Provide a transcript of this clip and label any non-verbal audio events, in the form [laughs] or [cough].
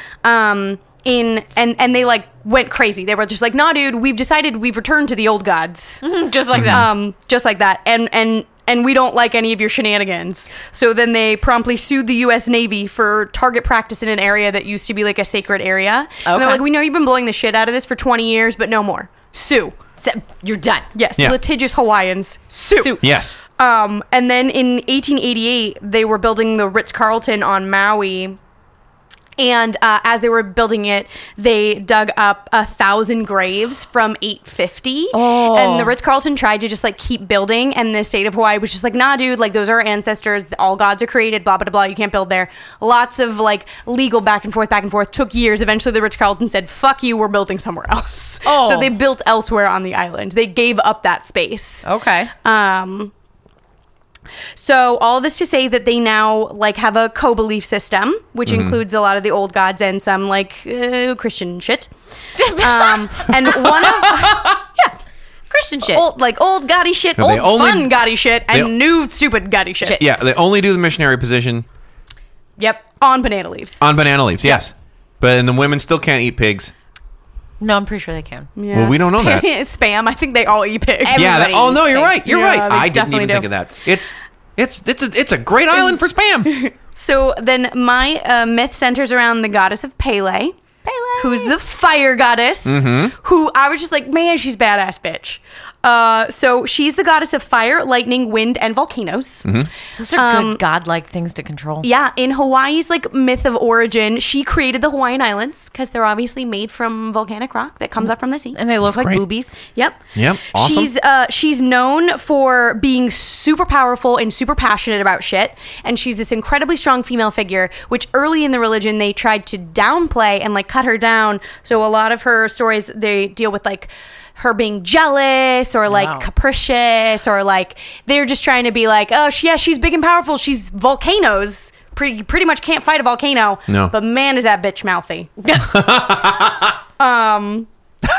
Um, in and and they like went crazy. They were just like, "Nah, dude, we've decided we've returned to the old gods." [laughs] Just like that. um, just like that. And and and we don't like any of your shenanigans. So then they promptly sued the U.S. Navy for target practice in an area that used to be like a sacred area. And they're Okay. like, "We know you've been blowing the shit out of this for 20 years, but no more. Sue." So you're done. Yes, Yeah. litigious Hawaiians sue. Sue. Yes. Um, and then in 1888, they were building the Ritz Carlton on Maui. And uh, as they were building it, they dug up a thousand graves from 850. Oh. And the Ritz Carlton tried to just like keep building. And the state of Hawaii was just like, nah, dude, like those are our ancestors. All gods are created, blah, blah, blah. You can't build there. Lots of like legal back and forth, back and forth. Took years. Eventually, the Ritz Carlton said, fuck you, we're building somewhere [laughs] else. Oh. So they built elsewhere on the island. They gave up that space. Okay. Um, so all this to say that they now like have a co-belief system, which Mm-hmm. includes a lot of the old gods and some like uh, Christian shit. Um, and one of Christian shit. old like old gaudy shit, No, old they only- fun gaudy shit, and they- new stupid gaudy shit, Shit. Yeah. They only do the missionary position Yep, on banana leaves. on banana leaves. Yes. But and the women still can't eat pigs. no, I'm pretty sure they can. Yeah. Well, we don't know that. [laughs] Spam. I think they all eat pigs. yeah. That, Everybody oh no, you're thinks- right. You're Yeah, right. they I didn't definitely even do. think of that. It's it's it's a, it's a great island for spam. So then my uh, myth centers around the goddess of Pele. Pele. Who's the fire goddess. Who I was just like, man, she's badass bitch. Uh, so she's the goddess of fire, lightning, wind, and volcanoes. Those are good godlike things to control. Yeah, in Hawaii's like myth of origin, she created the Hawaiian Islands because they're obviously made from volcanic rock that comes up from the sea. And they look like Great. boobies. [laughs] Yep. Yep, awesome. She's uh, she's known for being super powerful and super passionate about shit, and she's this incredibly strong female figure. Which early in the religion they tried to downplay and like cut her down. So a lot of her stories they deal with like her being jealous or like Wow. capricious or like they're just trying to be like, oh she, yeah, she's big and powerful. She's volcanoes. Pretty, you pretty much can't fight a volcano. No. But man, is that bitch mouthy.